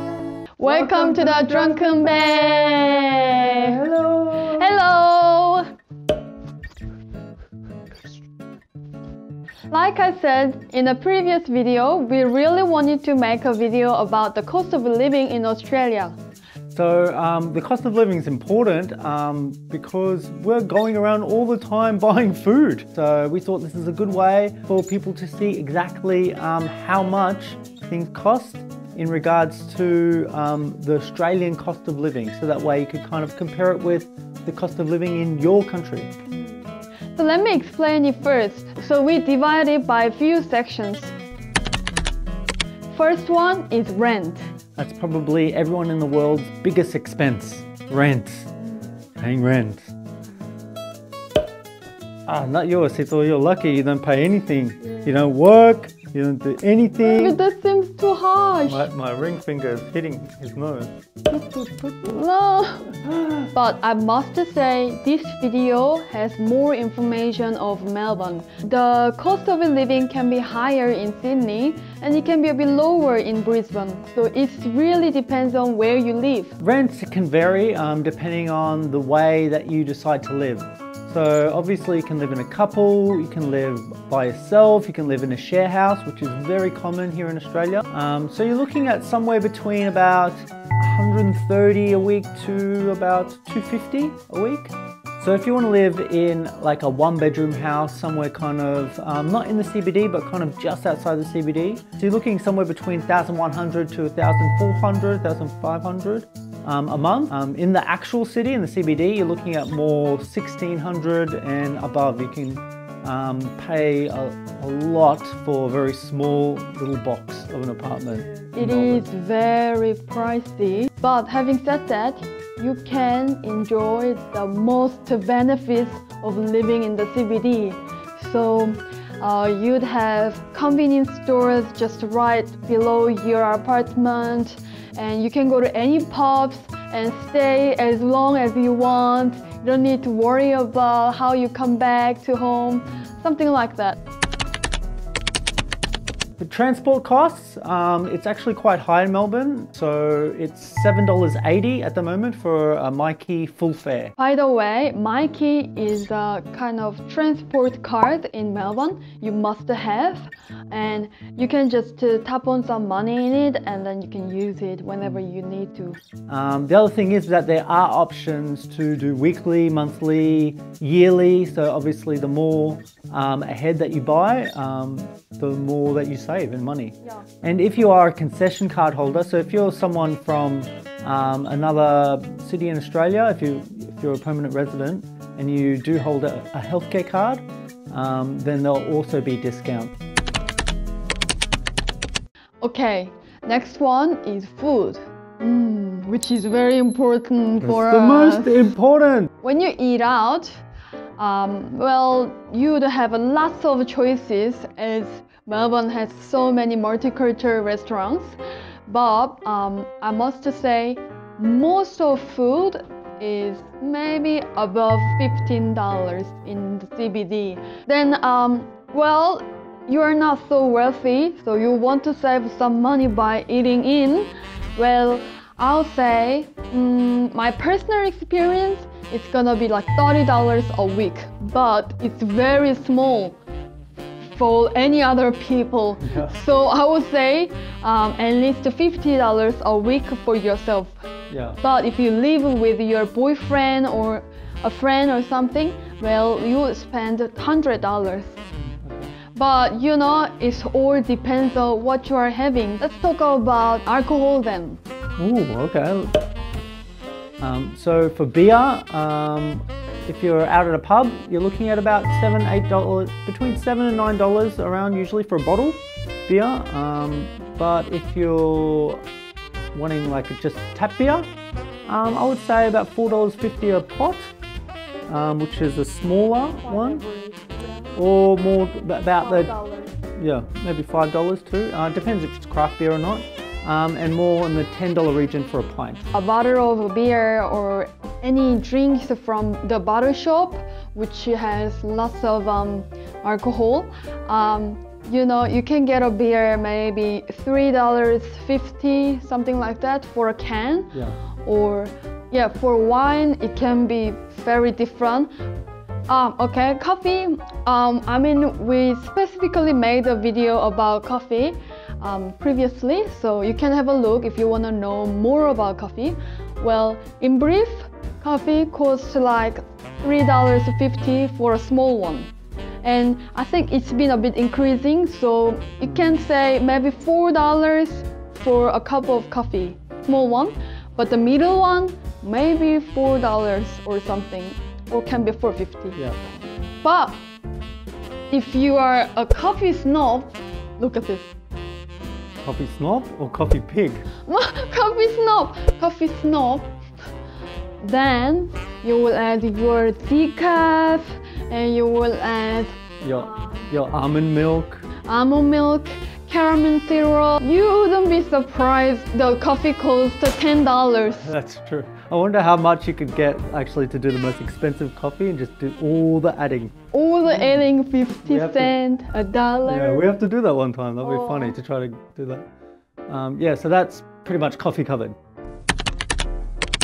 Welcome to the Drunken Bear. Hello. Hello. Like I said in a previous video, we really wanted to make a video about the cost of living in Australia. So um, the cost of living is important um, because we're going around all the time buying food. So we thought this is a good way for people to see exactly um, how much things cost in regards to um, the Australian cost of living. So that way you could kind of compare it with the cost of living in your country. So let me explain it first. So we divide it by a few sections. First one is rent. That's probably everyone in the world's biggest expense rent. Paying rent. Ah, not yours. Sito, you're lucky you don't pay anything. You don't work, you don't do anything. But that seems too harsh. My, my ring finger is hitting his nose. No. But I must say this video has more information of Melbourne. The cost of living can be higher in Sydney and it can be a bit lower in Brisbane. So it really depends on where you live. Rents can vary um, depending on the way that you decide to live. So obviously you can live in a couple, you can live by yourself, you can live in a share house, which is very common here in Australia. Um, so you're looking at somewhere between about 130 a week to about 250 a week. So if you want to live in like a one bedroom house somewhere kind of um, not in the CBD but kind of just outside the CBD, so you're looking somewhere between 1,100 to 1,400, 1,500 um, a month. Um, in the actual city, in the CBD, you're looking at more 1,600 and above. You can um, pay a, a lot for a very small little box of an apartment. It is very pricey. But having said that, you can enjoy the most benefits of living in the CBD. So uh, you'd have convenience stores just right below your apartment and you can go to any pubs and stay as long as you want. You don't need to worry about how you come back to home, something like that. Transport costs, um, it's actually quite high in Melbourne. So it's $7.80 at the moment for a Myki full fare. By the way, Myki is a kind of transport card in Melbourne you must have and you can just uh, tap on some money in it and then you can use it whenever you need to. Um, the other thing is that there are options to do weekly, monthly, yearly. So obviously the more um, ahead that you buy, um, the more that you save in money. Yeah. And if you are a concession card holder, so if you're someone from um, another city in Australia, if you if you're a permanent resident and you do hold a, a healthcare card, um, then there'll also be discount. Okay, next one is food, mm, which is very important for It's the us. most important. When you eat out, um, well, you'd have lots of choices as Melbourne has so many multicultural restaurants. But um, I must say, most of food is maybe above $15 in the CBD. Then, um, well, you are not so wealthy, so you want to save some money by eating in. Well, I'll say mm, my personal experience it's gonna be like $30 a week, but it's very small for any other people. Yeah. So I would say um, at least $50 a week for yourself. Yeah. But if you live with your boyfriend or a friend or something, well, you would spend $100. But you know, it all depends on what you are having. Let's talk about alcohol then. Ooh, okay. Um, so for beer, um, if you're out at a pub, you're looking at about seven, eight dollars, between seven and nine dollars around usually for a bottle beer. Um, but if you're wanting like just tap beer, um, I would say about four dollars fifty a pot, um, which is a smaller one, or more about the yeah maybe five dollars too. Uh, depends if it's craft beer or not. Um, and more in the $10 region for a pint. a bottle of beer or any drinks from the bottle shop which has lots of um, alcohol um, you know, you can get a beer maybe three dollars fifty, something like that for a can. Yeah. Or yeah, for wine it can be very different. Um, okay, coffee. Um, I mean, we specifically made a video about coffee um, previously, so you can have a look if you want to know more about coffee. Well, in brief, coffee costs like $3.50 for a small one. And I think it's been a bit increasing, so you can say maybe $4 for a cup of coffee, small one. But the middle one, maybe $4 or something or can be 450. Yeah. But if you are a coffee snob, look at this. Coffee snob or coffee pig? coffee snob, coffee snob. Then you will add your decaf and you will add Your your almond milk. almond milk, caramel syrup. You wouldn't be surprised the coffee costs ten dollars. That's true. I wonder how much you could get actually to do the most expensive coffee and just do all the adding. All the adding fifty We have to- cent, a dollar. Yeah, we have to do that one time. That'd be Oh. funny to try to do that. Um, yeah, so that's pretty much coffee covered.